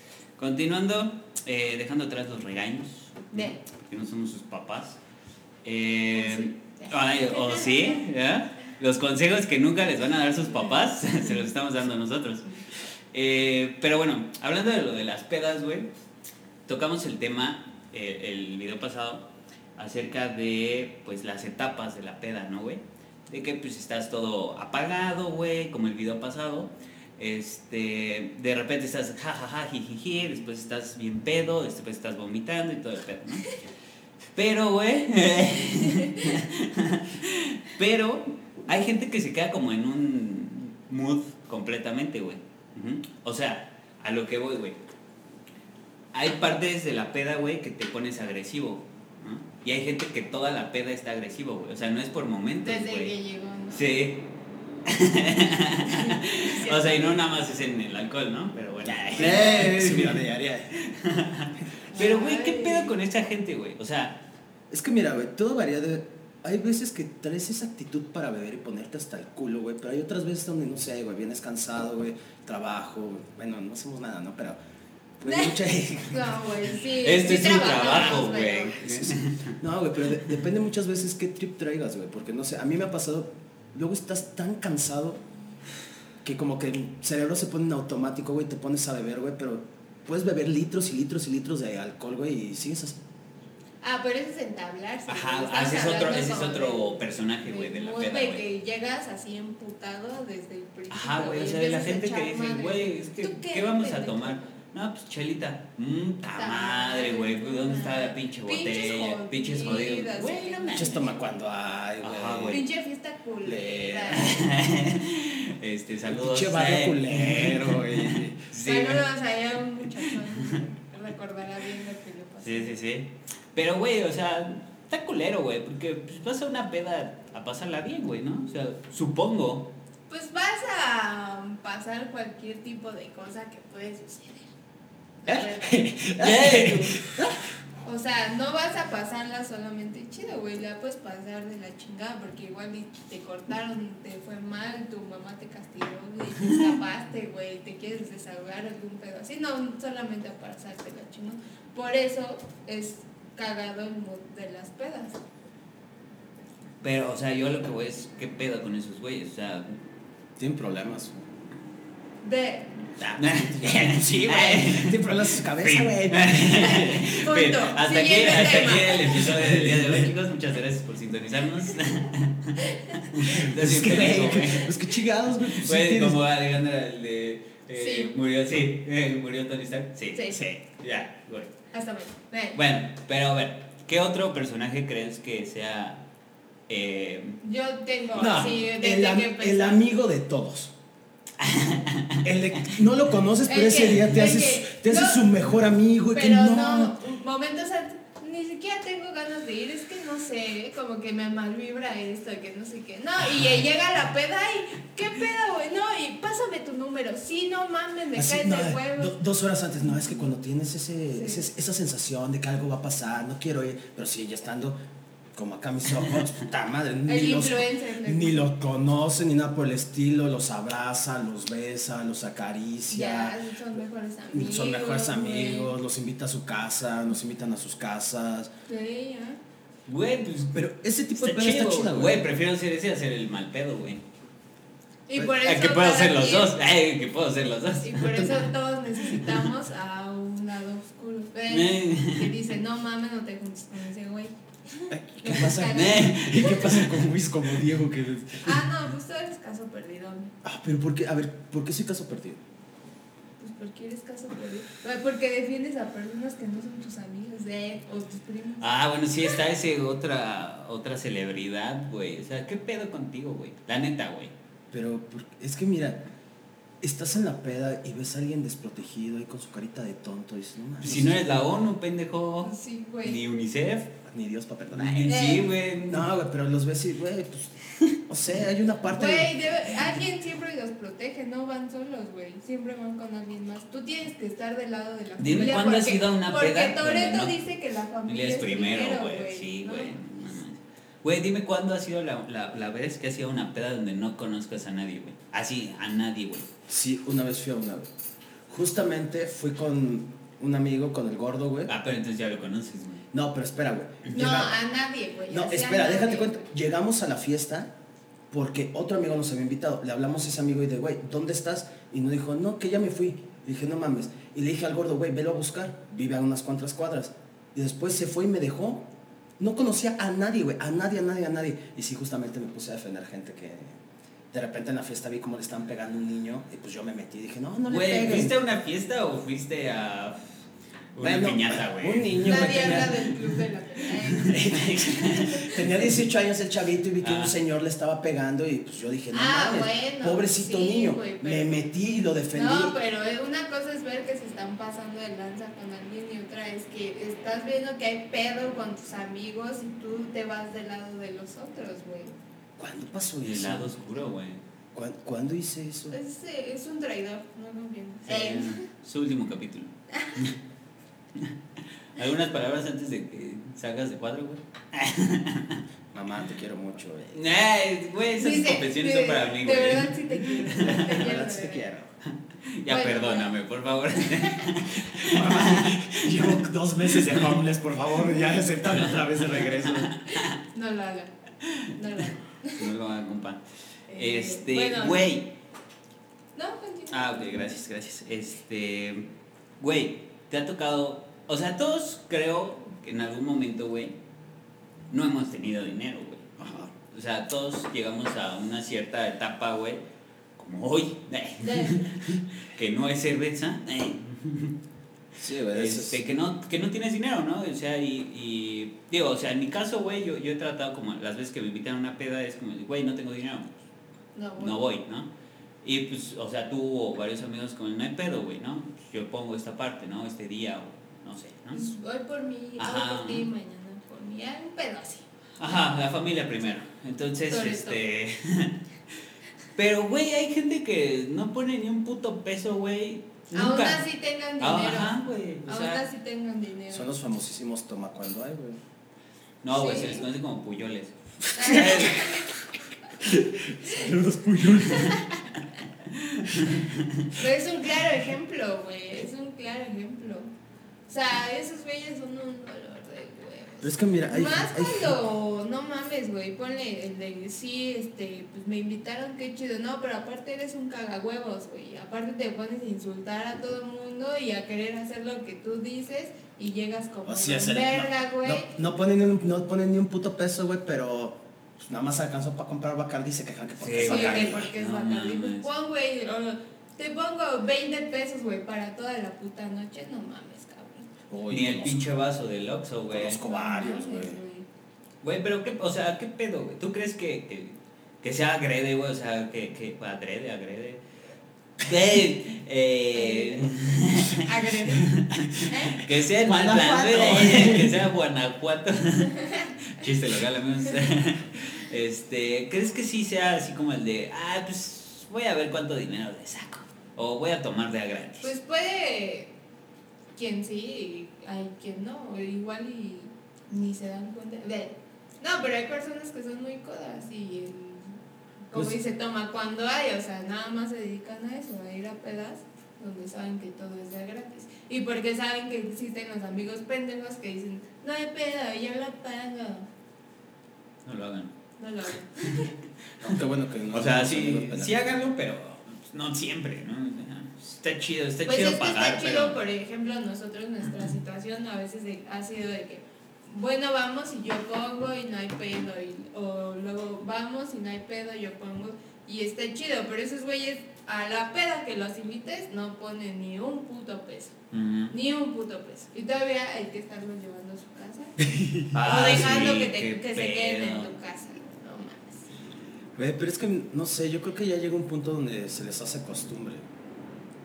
Continuando, eh, dejando atrás los regaños, ¿no? De. porque no somos sus papás. Eh, O sí. ay, o sí, ¿ya? los consejos que nunca les van a dar sus papás, se los estamos dando nosotros. Eh, pero bueno, hablando de lo de las pedas, güey, tocamos el tema, eh, el video pasado, acerca de pues las etapas de la peda, ¿no, güey? De que pues estás todo apagado, güey, como el video pasado. Este, de repente estás jajaja, jijiji, después estás bien pedo, después estás vomitando y todo el pedo, ¿no? Pero, güey, pero hay gente que se queda como en un mood completamente, güey. Ujú. O sea, a lo que voy, güey. Hay partes de la peda, güey, que te pones agresivo. ¿no? Y hay gente que toda la peda está agresivo, güey. O sea, no es por momentos, Desde que güey. llegó, ¿no? pues, Sí. o sea, y no nada más es en el alcohol, ¿no? Pero bueno. Subida diaria. Pero, güey, ¿qué Ay. pedo con esa gente, güey? O sea, Es que mira, güey, todo varía de... Hay veces que traes esa actitud para beber y ponerte hasta el culo, güey, pero hay otras veces donde no sé, güey, vienes cansado, güey, trabajo, güey, bueno, no hacemos nada, ¿no? Pero... güey, mucha- No, güey, sí. este sí es un trabajamos, trabajo, pero- güey. No, güey, pero de- depende muchas veces qué trip traigas, güey, porque no sé, a mí me ha pasado, luego estás tan cansado que como que el cerebro se pone en automático, güey, te pones a beber, güey, pero puedes beber litros y litros y litros de alcohol, güey, y sigues así. Ah, pero ese es entablarse. Ajá, Estás ah, ese es hablando otro, ese es como otro de- personaje, güey, de la muy peda, de güey. que llegas así emputado desde el principio. Ajá, güey, o sea, de la empiezas a gente que echar dice, madre. güey, es que, ¿Tú ¿qué vamos a pendejo? tomar? No, pues chelita. Mmm, ta madre, güey, pues, ¿dónde está la Pinches pinche botella? Pinches jodidos. jodidas, Güey, no Pinches manches. toma cuando hay, güey. Ajá, güey. Pinche fiesta culera. Este, saludos. Pinche barrio eh. culero, güey. Sí, güey. Saludos allá a un muchachón. Recordará bien lo que le pasó. Sí, sí, sí. Pero, güey, o sea, está culero, güey, porque pues, vas a una peda a pasarla bien, güey, ¿no? O sea, supongo. Pues vas a pasar cualquier tipo de cosa que puede suceder. La ¿Eh? verdad. O sea, no vas a pasarla solamente chido, güey. La puedes pasar de la chingada porque igual y te cortaron, te fue mal, tu mamá te castigó, güey, te escapaste, güey, te quieres desahogar algún pedo así. No, solamente a pasarte la chingada. Por eso es cagado el mood de las pedas. Pero, o sea, yo lo que voy es, ¿qué pedo con esos güeyes? O sea, Tienen problemas. güey. De sí, Ah, Tienen problemas en su cabeza, güey. Punto. Pero hasta aquí, Siguiente hasta tema. aquí el episodio del día de hoy, chicos. Muchas gracias por sintonizarnos. Estás Es que, bien pendejo, güey, güey. es que chingados, güey. pues, sí Fue tienes- como Alejandra, el de. eh, Sí. Murió, sí. eh, murió Tony Stark. Sí. Sí. Ya, güey. Hasta mañana. Bye. Bueno, pero a ver, ¿qué otro personaje crees que sea. eh, Yo tengo No, así desde el, am- que empecé. el amigo de todos. El de- no lo conoces, pero El ese que- día te el haces, que- te haces no, su mejor amigo. Y que Pero no, momentos antes, ni siquiera tengo ganas de ir, es que no sé, como que me malvibra esto, que no sé qué. No, y llega la peda y, ¿qué pedo, güey? No, y pásame tu número. Sí, no mames, me Así, caes no, de huevo. do- dos horas antes, no, es que cuando tienes ese, Sí. ese- esa sensación de que algo va a pasar, no quiero ir, pero sí, ya estando como acá mis ojos, puta madre, el ni los, influencer. ¿no? ni los conocen ni nada por el estilo, los abraza, los besa, los acaricia. Ya, son mejores amigos. son mejores güey. amigos, los invita a su casa, nos invitan a sus casas. Sí, ya. Güey, pues. Pero ese tipo de Está pedo está chido, chida, güey. güey. Prefiero ser ese a ser el mal pedo, güey. Y Pues, por Eh, eso. Que puedo cada ser los quien- dos. Ay, que puedo ser los dos. Y por eso todos necesitamos a un lado oscuro. Eh, Que dice, no mames, no te juntes con ese güey. ¿Qué pasa? Eh. ¿Y qué pasa con Luis como Diego? Que... Ah, no, pues tú eres caso perdido. Ah, pero ¿por qué? A ver, ¿por qué soy caso perdido? Pues porque eres caso perdido. Ay, Porque defiendes a personas que no son tus amigas de, o tus primos. Ah, bueno, sí, está ese otra otra celebridad, güey. O sea, ¿qué pedo contigo, güey? La neta, güey. Pero por- es que mira, estás en la peda y ves a alguien desprotegido ahí con su carita de tonto y dices, no mames. Si no eres la ONU, pendejo. Sí, Ni güey. UNICEF. Ni Dios para perdonar. Ni sí, güey. No, güey, pero los ves y, güey, pues, no sé, hay una parte... Güey, debe- alguien siempre los protege, no van solos, güey. Siempre van con alguien más. Tú tienes que estar del lado de la Dime, familia. ¿cuándo has porque- ido a una porque peda donde Toreto no- dice que la Él familia es es primero, güey. güey. Sí, ¿no? güey. No mames. Güey, dime cuándo ha sido la, la, la vez que ha sido una peda donde no conozcas a nadie, güey. Así, a nadie, güey. Sí, una vez fui a una, güey. Justamente fui con un amigo, con el gordo, güey. Ah, pero entonces ya lo conoces, güey. No, pero espera, güey. No, Llega- a nadie, güey. No, así a espera, nadie, déjate güey. cuenta. Llegamos a la fiesta porque otro amigo nos había invitado. Le hablamos a ese amigo y de, güey, ¿dónde estás? Y nos dijo, no, que ya me fui. Y dije, no mames. Y le dije al gordo, güey, velo a buscar. Vive a unas cuantas cuadras. Y después se fue y me dejó. No conocía a nadie, güey. A nadie, a nadie, a nadie. Y sí, justamente me puse a defender gente que... De repente en la fiesta vi cómo le estaban pegando a un niño. Y pues yo me metí y dije, no, no le Güey, peguen. ¿fuiste a una fiesta o fuiste a una Bueno, piñata, güey? Un niño, güey, Nadie tenía- habla del club de la ¿eh? pelea. Tenía 18 años el chavito y vi que Ah. un señor le estaba pegando y pues yo dije, no Ah, mames, bueno, pobrecito sí, niño. güey, Me pero- metí y lo defendí. No, pero eh, una cosa es ver que se están pasando de lanza con alguien y otra es que estás viendo que hay pedo con tus amigos y tú te vas del lado de los otros, güey. ¿Cuándo pasó El eso? lado oscuro, güey. ¿Cuán- ¿Cuándo hice eso? Es, eh, es un traidor, no no bien. Eh, Su último capítulo. ¿Algunas palabras antes de que salgas de cuadro, güey? Mamá, te quiero mucho. eh. güey. Ay, Güey, esas confesiones son para mí, De güey. verdad sí te quiero. sí te La quiero, verdad sí de te quiero. Ya Bueno, perdóname, por favor. Llevo dos meses de homeless, por favor, ya aceptame otra vez de regreso. verdad. No lo haga. No lo haga. no lo hagan, compa. Eh, Este, bueno, güey. Ah, ok, gracias, gracias. Este, güey, te ha tocado, o sea, todos creo que en algún momento, güey, no hemos tenido dinero, güey. O sea, todos llegamos a una cierta etapa, güey, como hoy, que no es cerveza, eh, Sí, güey. eso es- este, que, no, que no tienes dinero, ¿no? O sea, y, y digo, o sea, en mi caso, güey, yo, yo he tratado como las veces que me invitan a una peda, es como, güey, no tengo dinero, pues, No, voy. no voy, ¿no? Y pues, o sea, tú o varios amigos como, no hay pedo, güey, ¿no? Yo pongo esta parte, ¿no? Este día, o no sé, ¿no? Pues, Voy por mí, hoy Ajá. por ti, mañana por mí. Ah, un pedo así. Ajá, la familia primero. Entonces, Sobre este. Pero, güey, hay gente que no pone ni un puto peso, güey. Aún Nunca. así tengan Ah, dinero. Ajá, güey. O Aún sea, así tengan dinero. Son los famosísimos toma cuando hay, güey. no, güey, Sí. se les conoce como puyoles. Pero es un claro ejemplo, güey. Es un claro ejemplo. O sea, esos güeyes son un dolor de huevos. Pero es que mira, hay. Más hay- cuando, no mames, güey, ponle el de, sí, este, pues me invitaron, qué chido, no, pero aparte eres un cagahuevos, güey, aparte te pones a insultar a todo el mundo y a querer hacer lo que tú dices y llegas como O sea, con se- no- verga, güey. No, no ponen, ni un- no ponen ni un puto peso, güey, pero pues, nada más alcanzó para comprar Bacardi y se quejan que porque Sí, es Sí, Bacardi. Bacardi. güey, porque es No Bacardi. Pues mames. pon, güey, o- te pongo 20 pesos, güey, para toda la puta noche, no mames, cabrón. Uy, Ni el conozco- pinche vaso del Oxxo, güey. Conozco varios, No mames, güey. Güey, pero qué, o sea, ¿qué pedo, güey? ¿Tú crees que, que, que sea agrede, güey? O sea, que, que agrede, agrede. Güey, eh, Agrede. ¿Eh? que sea en mal plan, Guanajuato. güey, que sea Guanajuato. Chiste local, amigos. Este, ¿crees que sí sea así como el de, ah, pues voy a ver cuánto dinero le saco? O voy a tomar de a gratis. Pues puede quien sí, y hay quien no, igual y ni se dan cuenta. Ve, No, pero hay personas que son muy codas y el- como Pues- dice toma cuando hay, o sea, nada más se dedican a eso, a ir a pedas donde saben que todo es de gratis. Y porque saben que existen los amigos pendejos que dicen, no hay pedo, yo lo pago. no lo hagan. No lo hago. Qué bueno que no. O sea, no se me sí, dio pena. sí háganlo, pero no siempre, ¿no? Está chido, está Pues chido es que pagar, está pero... chido, por ejemplo, nosotros nuestra situación a veces de- ha sido de que, bueno, vamos y yo pongo y no hay pedo, y- o luego vamos y no hay pedo, yo pongo, y está chido, pero esos güeyes a la peda que los invites no ponen ni un puto peso, Ujú. ni un puto peso, y todavía hay que estarlos llevando a su casa, Ah, o dejando sí, que, te- qué que se queden en pedo. tu casa, no mames. Güey, pero es que no sé, yo creo que ya llega un punto donde se les hace costumbre.